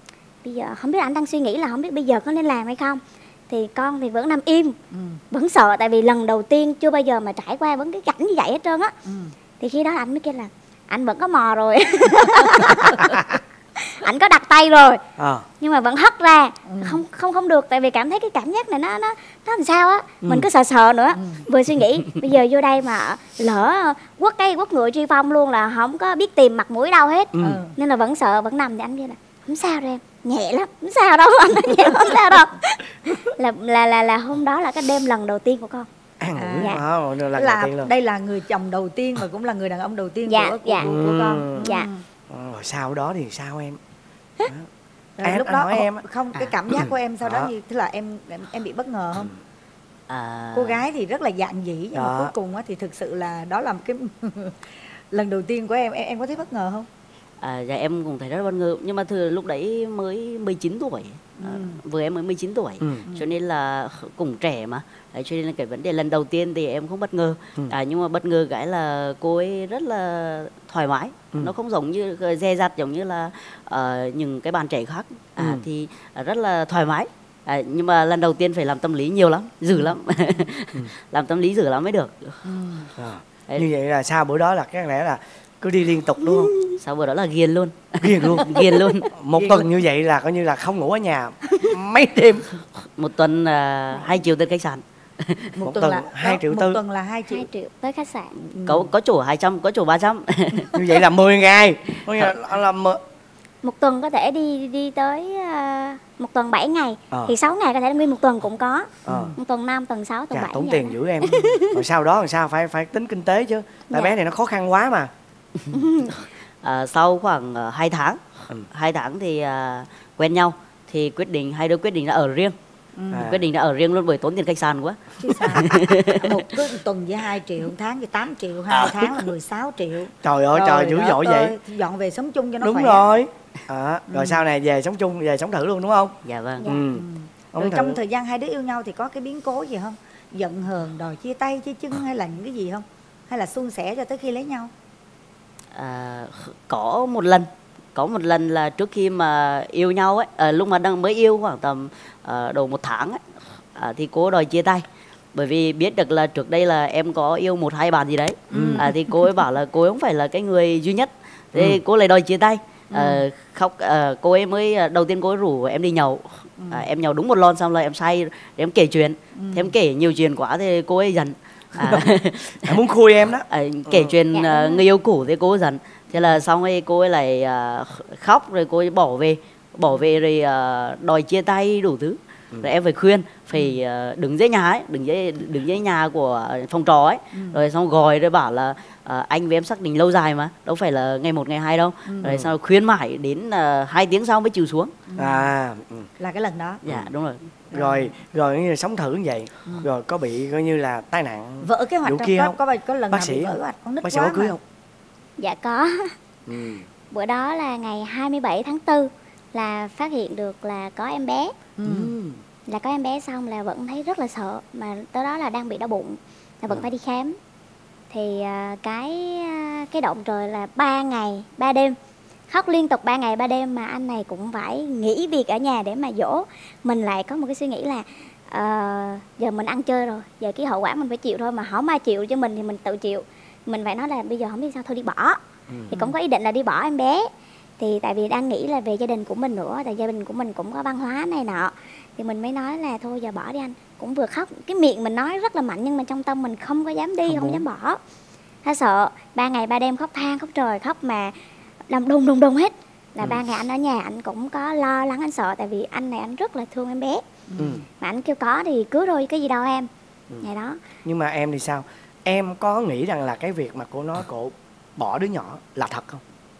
bây giờ không biết anh đang suy nghĩ là không biết bây giờ có nên làm hay không thì con thì vẫn nằm im ừ. vẫn sợ tại vì lần đầu tiên chưa bao giờ mà trải qua vẫn cái cảnh như vậy hết trơn á Ừ. thì khi đó anh mới kêu là anh vẫn có mò rồi anh có đặt tay rồi ờ nhưng mà vẫn hất ra Ừ. không không không được tại vì cảm thấy cái cảm giác này nó nó nó làm sao á mình cứ sợ sợ nữa vừa suy nghĩ bây giờ vô đây mà lỡ quất cây quất ngựa truy phong luôn là không có biết tìm mặt mũi đâu hết ừ. Ừ. nên là vẫn sợ vẫn nằm thì anh kêu là không sao đâu em nhẹ lắm không sao đâu anh nhẹ không sao đâu là là là là hôm đó là cái đêm lần đầu tiên của con À. Dạ. lần đầu là tiên luôn đây là người chồng đầu tiên và cũng là người đàn ông đầu tiên Dạ, của, của, dạ. của, của con Ừ. dạ Ừ. rồi sau đó thì sao em? Rồi Em- lúc đó hỏi em không cái cảm giác của em sau đó Đó. như tức là em em, bị bất ngờ không? À, cô gái thì rất là dạn dĩ nhưng mà Đó. cuối cùng á thì thực sự là đó là một cái lần đầu tiên của em. Em em có thấy bất ngờ không À, dạ em cũng thấy rất là bất ngờ nhưng mà thừa lúc đấy mới 19 tuổi à, vừa em mới 19 tuổi Ừ. cho nên là cũng trẻ mà đấy, cho nên là cái vấn đề lần đầu tiên thì em không bất ngờ Ừ. à, nhưng mà bất ngờ cái là cô ấy rất là thoải mái Ừ. nó không giống như dè dặt giống như là ờ, những cái bạn trẻ khác à, Ừ. thì rất là thoải mái à, nhưng mà lần đầu tiên phải làm tâm lý nhiều lắm dữ lắm Ừ. làm tâm lý dữ lắm mới được À. Đấy. như vậy là sau bữa đó là các lẽ là cứ đi liên tục đúng không? Sau bữa đó là ghiền luôn? Ghiền luôn. Ghiền luôn. Một tuần như vậy là coi như là không ngủ ở nhà mấy đêm. Một tuần uh, hai triệu tiền khách sạn. Một tuần hai đó, triệu một tư. tuần là 2 triệu. 2 triệu tới khách sạn. Có có chỗ 200 có chỗ 300 như vậy là 10 ngày. Có nghĩa là, là mười- một tuần có thể đi đi tới à, một tuần 7 ngày. Ờ. thì 6 ngày có thể là nguyên một tuần cũng có. Ờ. một tuần 5 tuần 6 tuần Chà, 7 tốn tiền dữ em. Rồi sau đó làm sao? Phải phải tính kinh tế chứ. Tại Dạ. bé này nó khó khăn quá mà À, sau khoảng uh, 2 tháng Ừ. hai tháng thì à, quen nhau thì quyết định hai đứa quyết định là ở riêng. À. quyết định là ở riêng luôn bởi tốn tiền khách sạn quá. Một cứ tuần với 2 triệu một tháng thì 8 triệu hai tháng là 16 triệu. Trời ơi trời dữ dội vậy. dọn về sống chung cho nó đúng khỏe. rồi. À, rồi sau này về sống chung về sống thử luôn đúng không? Dạ vâng. Dạ. ừ. rồi Sống thử. trong thời gian hai đứa yêu nhau thì có cái biến cố gì không? Giận hờn đòi chia tay chia chân hay là những cái gì không? Hay là suôn sẻ cho tới khi lấy nhau à, có một lần có một lần là trước khi mà yêu nhau ấy à, lúc mà đang mới yêu khoảng tầm à, đầu một tháng ấy à, thì cô đòi chia tay. Bởi vì biết được là trước đây là em có yêu một hai bạn gì đấy. À, thì cô ấy bảo là cô ấy không phải là cái người duy nhất. Thế cô lại đòi chia tay. À, khóc à, cô ấy mới à, đầu tiên cô ấy rủ em đi nhậu. À, em nhậu đúng một lon xong rồi em say em kể chuyện. Thế em kể nhiều chuyện quá thì cô ấy giận à, À, muốn khui em đó. À, kể chuyện Dạ, rồi. người yêu cũ thì cô giận. Thế là xong rồi cô ấy lại à, khóc rồi cô ấy bỏ về. Bỏ về rồi à, đòi chia tay đủ thứ. Rồi em phải khuyên phải à, đứng dưới nhà ấy đứng dưới đứng dưới nhà của phòng trọ ấy. Rồi xong gọi rồi bảo là à, anh với em xác định lâu dài mà đâu phải là ngày một ngày hai đâu. Rồi sau khuyên mãi đến à, hai tiếng sau mới chịu xuống. À ừ. là cái lần đó. Dạ đúng rồi rồi rồi như là sống thử như vậy. Rồi có bị coi như là tai nạn vỡ kế hoạch trong kia có, không? có, bao- có lần Bác nào sĩ bị vỡ hoạch con nít bác sĩ quá có cưới mà. không? Dạ có. Ừ. bữa đó là ngày 27 tháng 4 là phát hiện được là có em bé. Ừ. là có em bé xong là vẫn thấy rất là sợ mà tới đó là đang bị đau bụng là vẫn phải đi khám. Thì à, cái à, cái động trời là ba ngày ba đêm khóc liên tục ba ngày ba đêm mà anh này cũng phải nghỉ việc ở nhà để mà dỗ. Mình lại có một cái suy nghĩ là ờ, giờ mình ăn chơi rồi giờ cái hậu quả mình phải chịu thôi mà không ai chịu cho mình thì mình tự chịu. Mình phải nói là bây giờ không biết sao thôi đi bỏ. Thì cũng có ý định là đi bỏ em bé. Thì tại vì đang nghĩ là về gia đình của mình nữa tại gia đình của mình cũng có văn hóa này nọ. Thì mình mới nói là thôi giờ bỏ đi anh. Cũng vừa khóc cái miệng mình nói rất là mạnh nhưng mà trong tâm mình không có dám đi Không không, dám bỏ. 他 sợ ba ngày ba đêm khóc than khóc trời khóc mà làm đùng đùng đùng hết. Là ba ngày anh ở nhà anh cũng có lo lắng anh sợ tại vì anh này anh rất là thương em bé. Ừ. mà anh kêu có thì cưới rồi cái gì đâu em. Ngày đó. Nhưng mà em thì sao? Em có nghĩ rằng là cái việc mà cô nói cô bỏ đứa nhỏ là thật không?